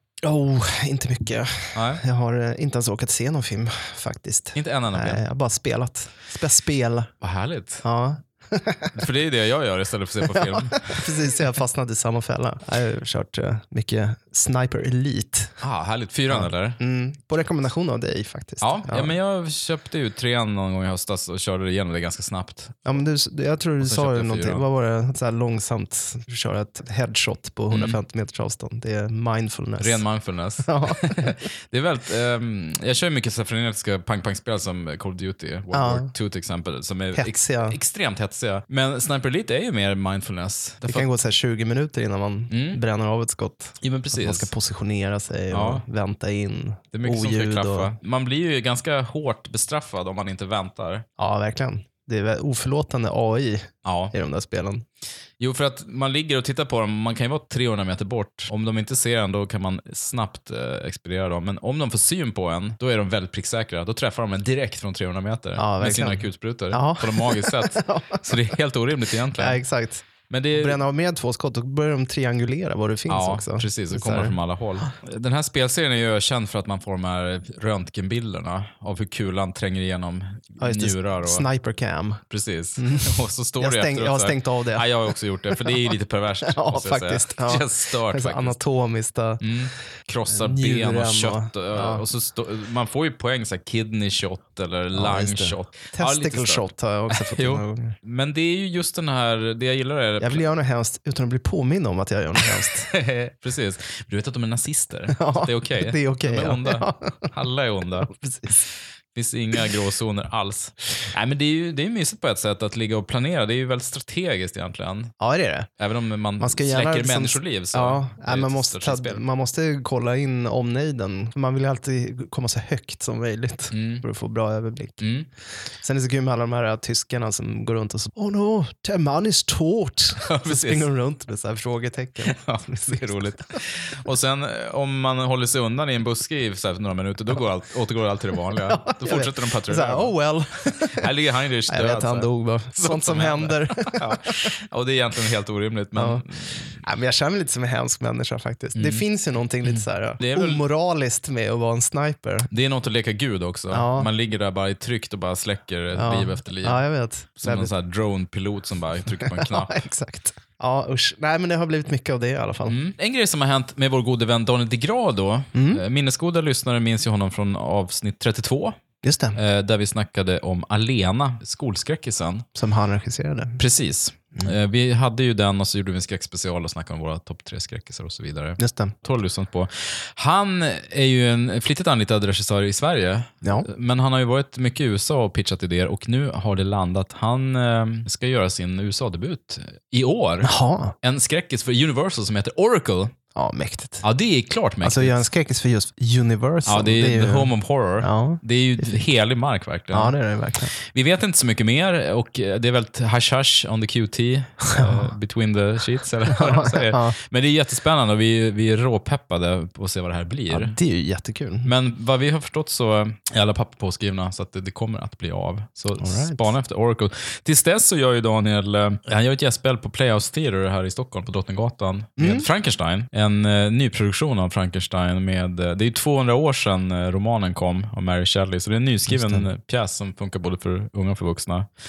Oh, inte mycket. Nej, Jag har eh, inte ens åkat se någon film faktiskt. inte en enda Nej, film. jag har bara spelat. Spe- spel. Vad härligt. Ja, För det är ju det jag gör istället för att se på film. precis. Jag har fastnat i samma fälla. Jag har kört eh, mycket Sniper Elite. Ah, härligt. Fyran eller? Mm, på rekommendation av dig faktiskt. Ja, ja. men jag köpte ju trean någon gång i höstas och körde igenom det ganska snabbt. Ja, men du, jag tror du sen sa köpte jag någonting, fyra. vad var det, så här långsamt köra ett headshot på 150 meters avstånd. Det är mindfulness. Mm. Ren mindfulness. ja. Det är väldigt, ehm, jag kör ju mycket så här frenetiska pang-pang-spel som Call of Duty, World Ja. War 2 till exempel, som är ex Hetsiga. extremt hetsiga. Men Sniper Elite är ju mer mindfulness. Det Därför kan att, gå så här 20 minuter innan man Mm. bränner av ett skott. ja, men Man ska precis. positionera sig Ja. och vänta in Det är mycket som oljud. ska och, klaffa. Man blir ju ganska hårt bestraffad om man inte väntar. ja, verkligen. Det är väl oförlåtande AI Ja. i de där spelen. Jo, för att man ligger och tittar på dem. Man kan ju vara 300 meter bort. Om de inte ser en, då kan man snabbt eh, expediera dem. Men om de får syn på en, då är de väldigt pricksäkra. Då träffar de en direkt från 300 meter Ja, med sina verkligen. kulsprutor Ja. på något magiskt sätt. Ja. Så det är helt orimligt egentligen. Ja, exakt. Men det är... Bränna av mer än två skott, då börjar de triangulera var det finns Eh. Ja, också. precis. Det Så här. kommer från alla håll. Den här spelserien är ju känd för att man får de här röntgenbilderna av hur kulan tränger igenom Ja, just det. njurar. Och, Sniper cam. precis. Och så står Jag, det stäng, efteråt jag har så här- stängt av det. Ja, jag har också gjort det, för det är ju lite perverst. Ja, måste jag säga. faktiskt. Det Ja. känns stört Alltså, faktiskt. anatomiskt. då. Mm. Krossar Njuren ben och och- kött. Och, ja. och så stå, man får ju poäng, så här, kidney shot eller lung just det. shot. Ja, lite Testicle stört. shot har jag också fått Jo. några gånger. Men det är ju just den här, det jag gillar är... Jag vill göra något hemskt utan att bli påmind om att jag gör något hemskt. Precis. Du vet att de är nazister? Ja, det är okej. Det är okej. De är ja. onda. Ja, Alla är onda. precis. finns inga gråzoner alls. Nej, men det är ju det är ju mysigt på ett sätt att ligga och planera. Det är ju väldigt strategiskt egentligen. Ja, det är det. Även om man, Man ska gärna släcker liksom- människoliv så Ja, det är nej, ju man, ett måste ta, strategispel. man måste kolla in omnejden. Man vill ju alltid komma så högt som möjligt Mm. för att få bra överblick. Mm. Sen är det så kul med alla de här tyskarna som går runt och så Oh no, the man is taut. så precis. springer de runt med så här frågetecken. Ja, det är roligt. Och sen eh, om man håller sig undan i en buske i så här, några minuter, då går allt, återgår allt till det vanliga. Då jag fortsätter de Så här, patrullera. oh well. Här ligger Heinrich jag vet, död. han så dog bara. Sånt, som, som händer. händer. här. Ja. Och det är egentligen helt orimligt, men Ja. Nej, men jag känner mig lite som en hemsk människa faktiskt. Det finns ju någonting lite så här, Mm. Det är väl- omoraliskt med att vara en sniper. det är något att leka gud också. Ja. Man ligger där bara i tryckt och bara släcker liv efter liv. Ja, jag vet. Som någon sån här drone-pilot som bara trycker på en knapp. Ja, exakt. Ja, usch. Nej, men det har blivit mycket av det i alla fall. Mm. En grej som har hänt med vår gode vän Daniel DeGraw då. Eh, Minnesgoda lyssnare minns ju honom från avsnitt 32, Just det, eh, där vi snackade om Alena, skolskräckisen. som han regisserade. Precis. Eh, Vi hade ju den och så gjorde vi en skräckspecial och snackade om våra topp tre skräckisar och så vidare. Just det. Tolv lyssnat på. Han är ju en flitigt anlitad regissör i Sverige. Ja. Men han har ju varit mycket i USA och pitchat idéer och nu har det landat. Han eh, ska göra sin USA-debut i år. Jaha. En skräckis för Universal som heter Oracle. Ja, mäktigt. Ja, det är klart mäktigt. Alltså, jag är en skräckis för just Universal. Ja, det är, ju- the home of horror. Ja. Det är ju helig mark verkligen. ja, det är det verkligen. Vi vet inte så mycket mer och eh, det är väldigt hash hash on the QT, eh, between the sheets eller vad de säger. Ja. Men det är jättespännande och vi, vi är råpeppade på att se vad det här blir. Ja, det är ju jättekul. Men vad vi har förstått så är alla papper påskrivna så att det, det kommer att bli av. Så right. spana efter Oracle. Tills dess så gör ju Daniel, eh, han gör ett gästspel på Playhouse Theater här i Stockholm på Drottninggatan Mm. med Frankenstein. En eh, nyproduktion av Frankenstein med, eh, det är ju 200 år sedan eh, romanen kom av Mary Shelley, så det är en nyskriven eh, pjäs som funkar både för unga och för vuxna.